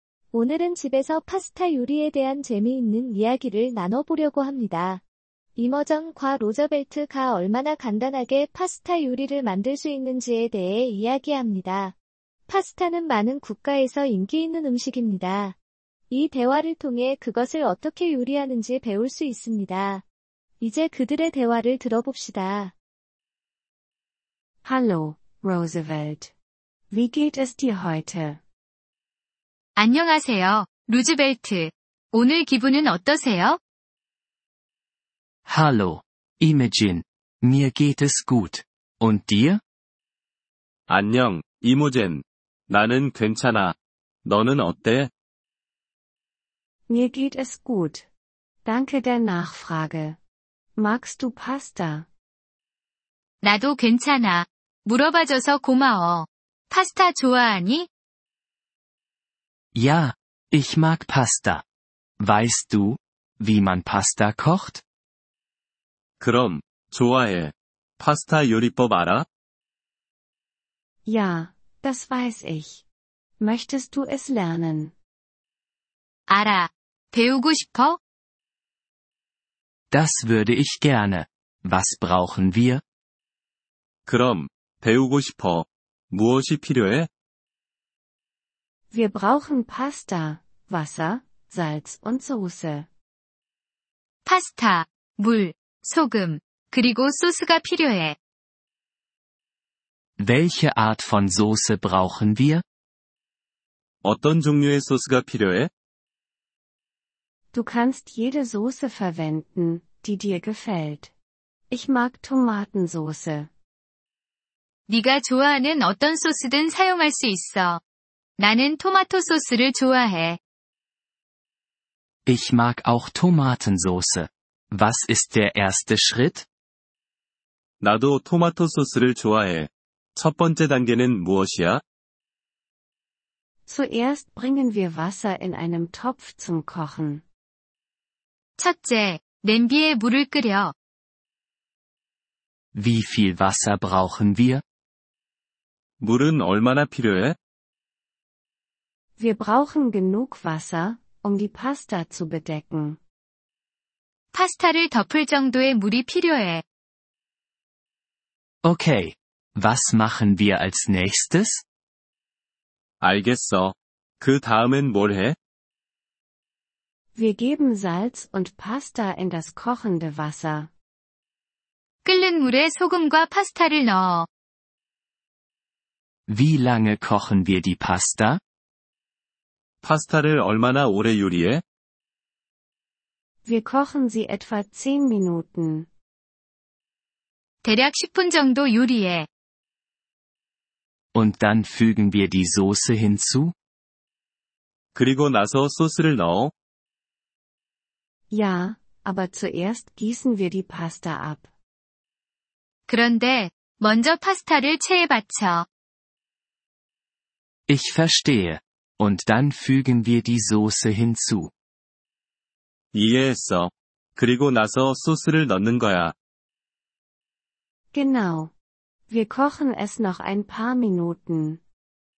오늘은 집에서 파스타 요리에 대한 재미있는 이야기를 나눠보려고 합니다. 이머전과 로저벨트가 얼마나 간단하게 파스타 요리를 만들 수 있는지에 대해 이야기합니다. 파스타는 많은 국가에서 인기 있는 음식입니다. 이 대화를 통해 그것을 어떻게 요리하는지 배울 수 있습니다. 이제 그들의 대화를 들어봅시다. Hallo, Roosevelt. Wie geht es dir heute? 안녕하세요, 루즈벨트. 오늘 기분은 어떠세요? Hallo, Imogen. Mir geht es gut. Und dir? 안녕, 이모젠. 나는 괜찮아. 너는 어때? Mir geht es gut. Danke der Nachfrage. Magst du Pasta? 나도 괜찮아. 물어봐줘서 고마워. 파스타 좋아하니? Ja, ich mag Pasta. Weißt du, wie man Pasta kocht? 그럼, 좋아해. 파스타 요리법 알아? Ja, das weiß ich. Möchtest du es lernen? 알아. 배우고 싶어? Das würde ich gerne. Was brauchen wir? 그럼, 배우고 싶어. 무엇이 필요해? Wir brauchen Pasta, Wasser, Salz und Soße. 파스타, 물, 소금, 그리고 소스가 필요해. Welche Art von Soße brauchen wir? 어떤 종류의 소스가 필요해? Du kannst jede Soße verwenden, die dir gefällt. Ich mag Tomatensoße. 네가 좋아하는 어떤 소스든 사용할 수 있어. 나는 토마토 소스를 좋아해. Ich mag auch Tomatensoße. Was ist der erste Schritt? 나도 토마토 소스를 좋아해. 첫 번째 단계는 무엇이야? Zuerst bringen wir Wasser in einem Topf zum Kochen. 첫째, 냄비에 물을 끓여. Wie viel Wasser brauchen wir? 물은 얼마나 필요해? Wir brauchen genug Wasser, um die Pasta zu bedecken. 파스타를 덮을 정도의 물이 필요해. Okay. Was machen wir als nächstes? 알겠어. 그 다음엔 뭘 해? Wir geben Salz und Pasta in das kochende Wasser. 끓는 물에 소금과 파스타를 넣어. Wie lange kochen wir die Pasta? 파스타를 얼마나 오래 요리해? Wir kochen sie etwa 10 Minuten. 대략 10분 정도 요리해. Und dann fügen wir die Soße hinzu? 그리고 나서 소스를 넣어. Ja, aber zuerst gießen wir die Pasta ab. 그런데 먼저 파스타를 체에 받쳐. Ich verstehe. Und dann fügen wir die Soße hinzu. 이해했어. 그리고 나서 소스를 넣는 거야. Genau. Wir kochen es noch ein paar Minuten.